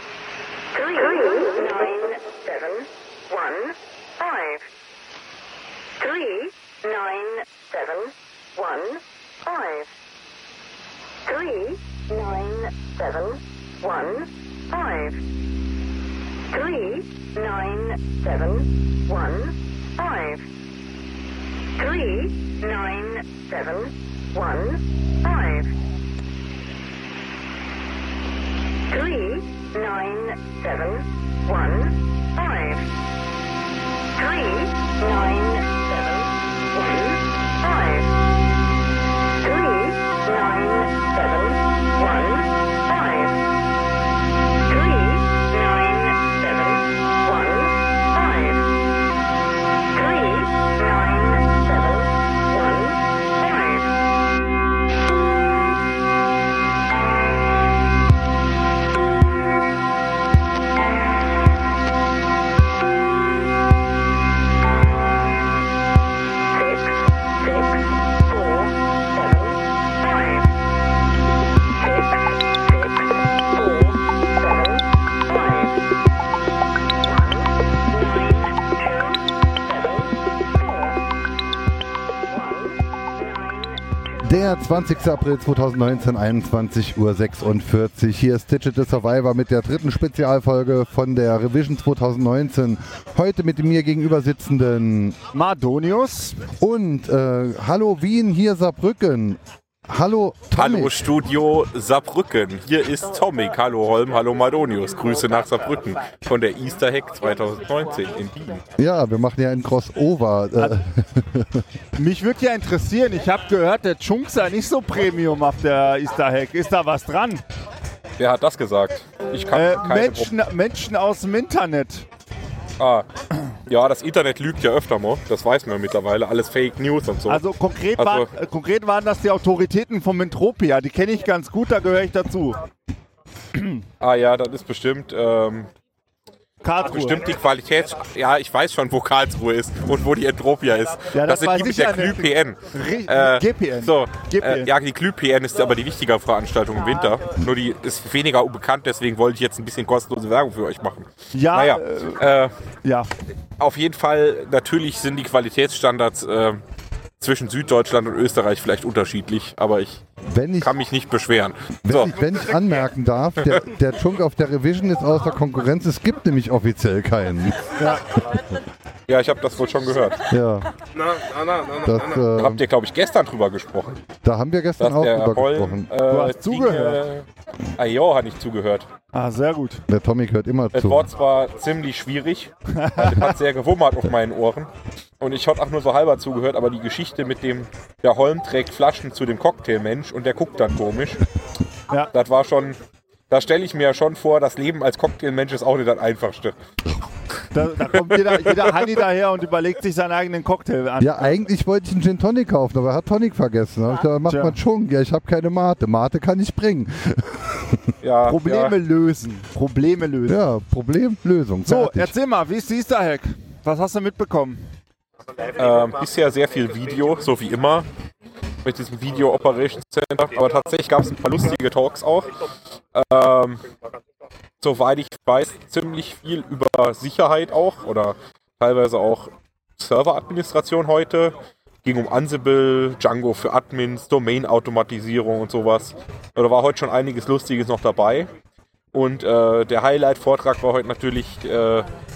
Three, nine, seven, one, five. Three, nine, seven, one, five. Three, nine, seven, one, five. Three, nine, seven, one, five. Three, nine, seven, one, five. Three, nine, seven, one, five. Three, nine, seven, one, five. Three, nine, seven, one, five. Three, nine, seven, one, five. Three, nine, seven, one, five. Six, six, four, seven, five. Six, six, four, seven, five. One, nine, two, seven, four. One, nine, two. Der 20. April 2019, 21.46 Uhr. Hier ist Digital Survivor mit der dritten Spezialfolge von der Revision 2019. Heute mit dem mir gegenüber sitzenden Mardonius. und äh, Hallo Wien, hier Saarbrücken. Hallo Tommy. Hallo Studio Saarbrücken. Hier ist Tomik. Hallo Holm, hallo Madonius. Grüße nach Saarbrücken von der Easter Hack 2019 in Wien. Ja, wir machen ja ein Crossover. Äh, Mich würde ja interessieren, ich habe gehört, der Chunk sei nicht so Premium auf der Easter Hack. Ist da was dran? Wer hat das gesagt? Ich kann Äh, keine Menschen. Menschen, Menschen aus dem Internet. Ah. Ja, das Internet lügt ja öfter mal. Das weiß man mittlerweile. Alles Fake News und so. Also konkret, Also- waren, äh, konkret waren das die Autoritäten von Mentropia. Die kenne ich ganz gut, da gehöre ich dazu. ah ja, das ist bestimmt, ähm, Karlsruhe. bestimmt die Qualität. Ja, ich weiß schon, wo Karlsruhe ist und wo die Entropia ist. Ja, das, das sind weiß die mit ich der ja nicht. Glüh-PN. Ri- Äh, GPN. So, GPN. Äh, ja, die Glüh-PN ist aber die wichtigere Veranstaltung im Winter. Nur die ist weniger bekannt, deswegen wollte ich jetzt ein bisschen kostenlose Werbung für euch machen. Ja, naja, äh, Ja, auf jeden Fall, natürlich sind die Qualitätsstandards äh, zwischen Süddeutschland und Österreich vielleicht unterschiedlich, aber ich wenn ich kann mich nicht beschweren. Wenn, So, ich, wenn ich anmerken darf, der, der Chunk auf der Revision ist außer Konkurrenz. Es gibt nämlich offiziell keinen. ja, ich habe das wohl schon gehört. Ja, das, Ähm. Da äh, habt ihr, glaube ich, gestern drüber gesprochen, da haben wir gestern dass auch der drüber Holm... gesprochen. Äh, hast zugehört. Dinge- Ah ja, hat nicht zugehört. ah, sehr gut. Der Tommy hört immer Das zu. Wort war ziemlich schwierig. Das hat sehr gewummert auf meinen Ohren. Und ich habe auch nur so halber zugehört, aber die Geschichte mit dem, der Holm trägt Flaschen zu dem Cocktailmensch und der guckt dann komisch. Ja. Das war schon, da stelle ich mir ja schon vor, das Leben als Cocktailmensch ist auch nicht das Einfachste. Da, da kommt jeder, jeder Heini daher und überlegt sich seinen eigenen Cocktail an. Ja, eigentlich wollte ich einen Gin Tonic kaufen, aber er hat Tonic vergessen. Da hab ich gesagt, macht Tja. man Chunk. Ja, ich habe keine Mate. Mate kann ich bringen. Ja, Probleme Ja. lösen. Probleme lösen. Ja, Problem, Lösung. So, Fertig. erzähl mal, wie ist die Easter Hack? Was hast du mitbekommen? Ähm, bisher sehr viel Video, so wie immer, mit diesem Video Operations Center. Aber tatsächlich gab es ein paar lustige Talks auch. Ähm, soweit ich weiß, ziemlich viel über Sicherheit auch oder teilweise auch Serveradministration heute. Ging um Ansible, Django für Admins, Domain-Automatisierung und sowas. Da war heute schon einiges Lustiges noch dabei. Und äh, der Highlight-Vortrag war heute natürlich äh,